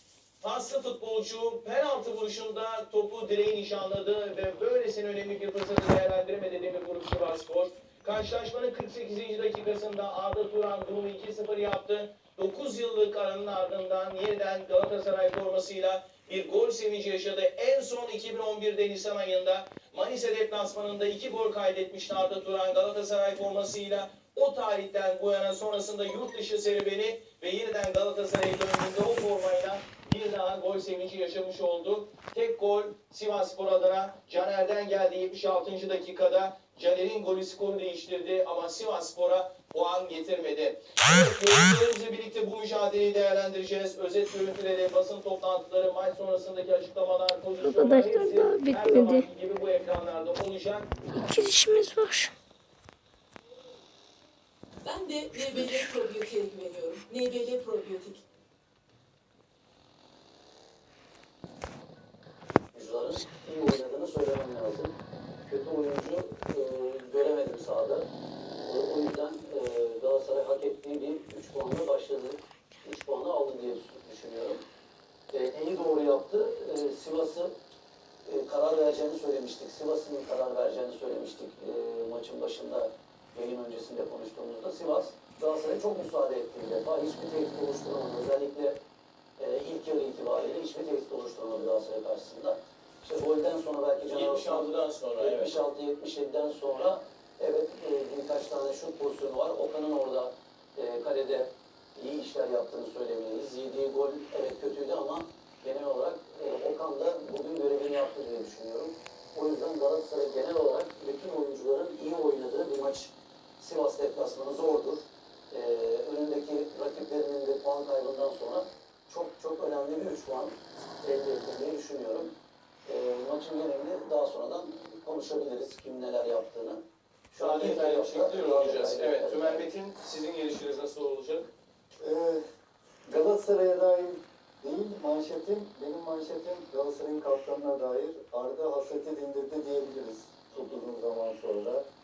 Paslı futbolcu penaltı vuruşunda topu direğe nişanladı ve böylesine önemli bir fırsatı değerlendiremedi Demir Grup Sivasspor. Karşılaşmanın 48. dakikasında Arda Turan durumu 2-0 yaptı. 9 yıllık aranın ardından yeniden Galatasaray formasıyla bir gol sevinci yaşadı. En son 2011'de Nisan ayında Manisa deplasmanında 2 gol kaydetmişti Arda Turan Galatasaray formasıyla. O tarihten bu yana sonrasında yurt dışı serüveni ve yeniden Galatasaray'a döndüğünde o formayla bir daha gol sevinci yaşamış oldu. Tek gol Sivasspor adına Caner'den geldi 76. dakikada. Caner'in golü skoru değiştirdi ama Sivasspor'a puan getirmedi. Yorumcularımızla birlikte bu mücadeleyi değerlendireceğiz. Özet görüntüleri, basın toplantıları, maç sonrasındaki açıklamalar, pozisyonlar Arkadaşlar hepsi daha bitmedi. gibi bu ekranlarda olacak. İki dişimiz var. Ben de NBL probiyotiğe güveniyorum. NBL probiyotik. Oyuncuların iyi oynadığını söylemem lazım. Kötü oyuncu e, göremedim sahada. E, o yüzden e, Galatasaray hak ettiği bir 3 puanla başladı. 3 puanı aldı diye düşünüyorum. E, iyi doğru yaptı. E, Sivas'ı e, karar vereceğini söylemiştik. Sivas'ın karar vereceğini söylemiştik e, maçın başında yayın öncesinde konuştuğumuzda. Sivas Galatasaray'a çok müsaade etti bir defa. Hiçbir tehdit oluşturamadı. Özellikle e, ilk yarı itibariyle hiçbir tehdit oluşturamadı Galatasaray karşısında. İşte golden sonra belki Caner Osman 76'dan sonra evet. 76-77'den sonra evet e, birkaç tane şut pozisyonu var. Okan'ın orada e, kalede iyi işler yaptığını söylemeliyiz. Yediği gol evet kötüydü ama genel olarak e, Okan da bugün görevini yaptı diye düşünüyorum. O yüzden Galatasaray genel olarak bütün oyuncuların iyi oynadığı bir maç. Sivas deplasmanı zordur. E, önündeki rakiplerinin de puan kaybından sonra çok çok önemli bir 3 puan elde etti diye düşünüyorum. E, maçın genelini daha sonradan konuşabiliriz kim neler yaptığını. Şu an detaylı yorumlayacağız. Evet. Tümer Metin sizin gelişiniz nasıl olacak? Ee, Galatasaray'a dair değil manşetim, benim manşetim Galatasaray'ın kaptanına dair Arda hasreti dindirdi diyebiliriz çok uzun zaman sonra.